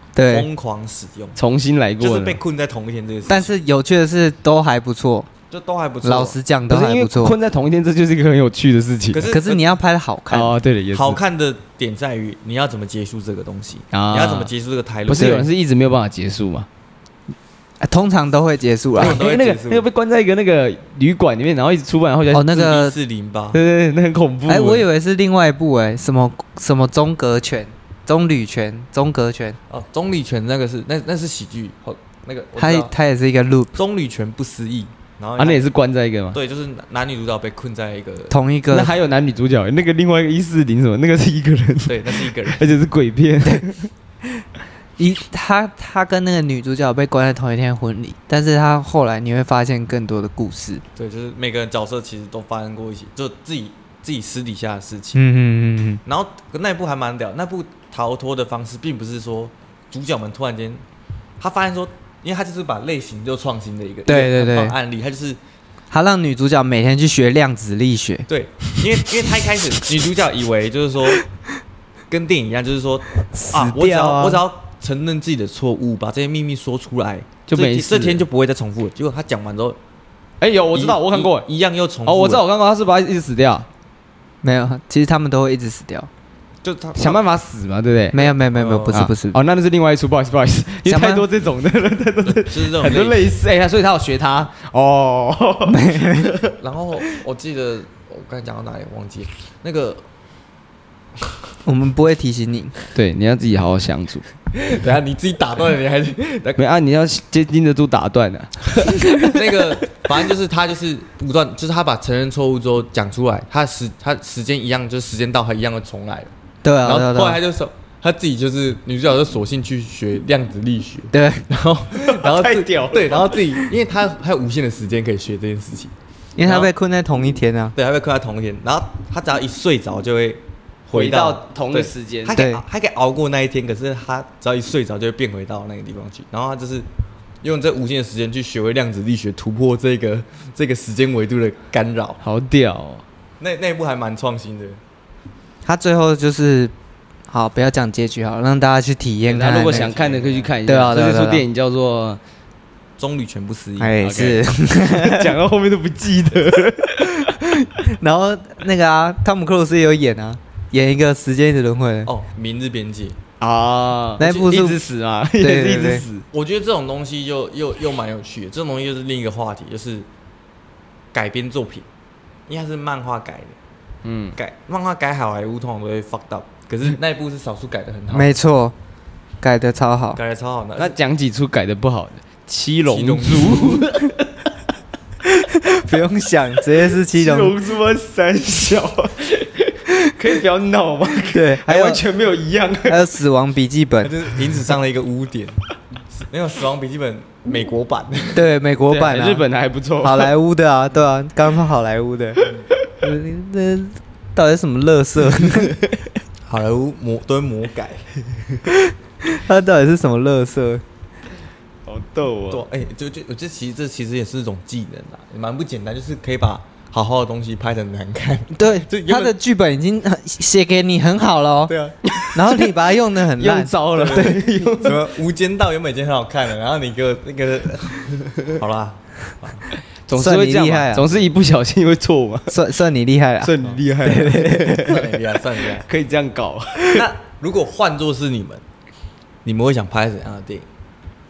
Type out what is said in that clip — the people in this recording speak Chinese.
对，疯狂使用，重新来过就是了被。困在同一天这个事情，但是有趣的是都还不错，就都还不错。老实讲都可是还因为不错。困在同一天，这就是一个很有趣的事情。可是可是你要拍的好看， 哦，对了，也是好看的点在于你要怎么结束这个东西，啊你要怎么结束这个 Time Loop？不是有人是一直没有办法结束吗？啊通常都会结束对啦啊。因为都那个会结束那个被关在一个那个旅馆里面，然后一直出不来，然后就哦，那个四零八，对对对， 那很恐怖。哎、我以为是另外一部哎、什么什么中格拳、中旅拳、中格拳，哦，钟礼权那个是那那是喜剧，哦，那个我它知道它也是一个 loop，钟礼权不思议，然后啊，那也是关在一个嘛。对，就是男男女主角被困在一个，同一那个还有男女主角，那个另外一个一四零什么，那个是一个人， 对，那是一个人，而且是鬼片。一他他跟那个女主角被关在同一天婚礼，但是他后来你会发现更多的故事。对，就是每个人角色其实都发生过一些，就自己自己私底下的事情。嗯嗯嗯然后那一部还蛮屌，那部逃脱的方式并不是说主角们突然间，他发现说，因为他就是把类型就创新的一个对对一个很对棒的案例，他就是嗯，他让女主角每天去学量子力学。对， 因为因为他一开始女主角以为就是说跟电影一样，就是说啊，我只掉要啊我只要承认自己的错误，把这些秘密说出来，就这没天事这天就不会再重复了。结果他讲完之后， 哎，有我知道，一我看过。一一样又重复哦，了。我知道，我看过，他是把他一直死掉，没有，其实他们都会一直死掉。就他想办法死嘛，对不对？没有没有没有没有，不是啊不是，哎哦，那那是另外一出，不好意思，不好意思， 因为想办太多这种的 了，太多这就是这种很多类似，哎，所以他有学他哦，然后我记得我刚才讲到哪里忘记了，那个我们不会提醒你。对，你要自己好好相 处，等下你自己打断了，你还 是没啊，你要接盯得住打断啊的，那个，反正就是他就是不断，就是他把承认错误之后讲出来，他时他时间一样，就是时间到他一样会重来了。对啊然对啊后对后来他啊就说他自己就是女主角就索性去学量子力学，对， 然后然后自太屌了对，然后自己因为他还有无限的时间可以学这件事情，因为然他后被困在同一天啊。对，还会困在同一天，然后他只要一睡着就会回到到同一对时间他可以对熬他可以熬过那一天，可是他只要一睡着就会变回到那个地方去，然后他就是用这无限的时间去学会量子力学，突破这个这个时间维度的干扰。好屌哦，那那一部还蛮创新的，他最后就是，好，不要讲结局好了，让大家去体验看那看。如果想看的可以去看一下，对啊对啊这是对出啊电影叫 做，中旅全不思议。哎 OK 是， 讲到后面都不记得，然后那个啊，汤姆克鲁斯也有演啊，演一个时间一直轮回。哦，明日边界， 啊，那一部是一直死 嘛，对对对也是一直死，我觉得这种东西又又又蛮有趣的，这种东西又是另一个话题，就是改编作品，因为它是漫画改的，嗯，改漫画改好莱坞通常都会 fucked up，可是那一部是少数改的很好，没错，改的超好。哦改的超好的。那讲几出改的不好的，七龙七龙珠， 不用想，直接是七龙。珠啊，三小， 可以不要闹吗？对，还还有完全没有一样。还有《死亡笔记本它》，就是影子上了一个污点。那个《死亡笔记本》美国版，对，美国版啊，日本的还不错，好莱坞的啊，对啊，刚刚说好莱坞的，呃那到底是什么乐色？好莱坞魔都会魔改。它到底是什么乐色？好逗对哦。啊，哎、就就我这其实这其实也是一种技能啦，也蛮不简单，就是可以把好好的东西拍的难看。对这，原他本的剧本已经很写给你很好了哦， 对啊，然后你把它用的很 用烂，糟了，什么《无间道》原本已经很好看了，然后你给我那个 好啦，总是会这算样你厉嘛害，啊总是一不小心会错嘛。算算你厉害啊了。 算你厉 害，啊算你厉害，算你厉害。可以这样搞。那如果换作是你们，你们会想拍怎样的电影？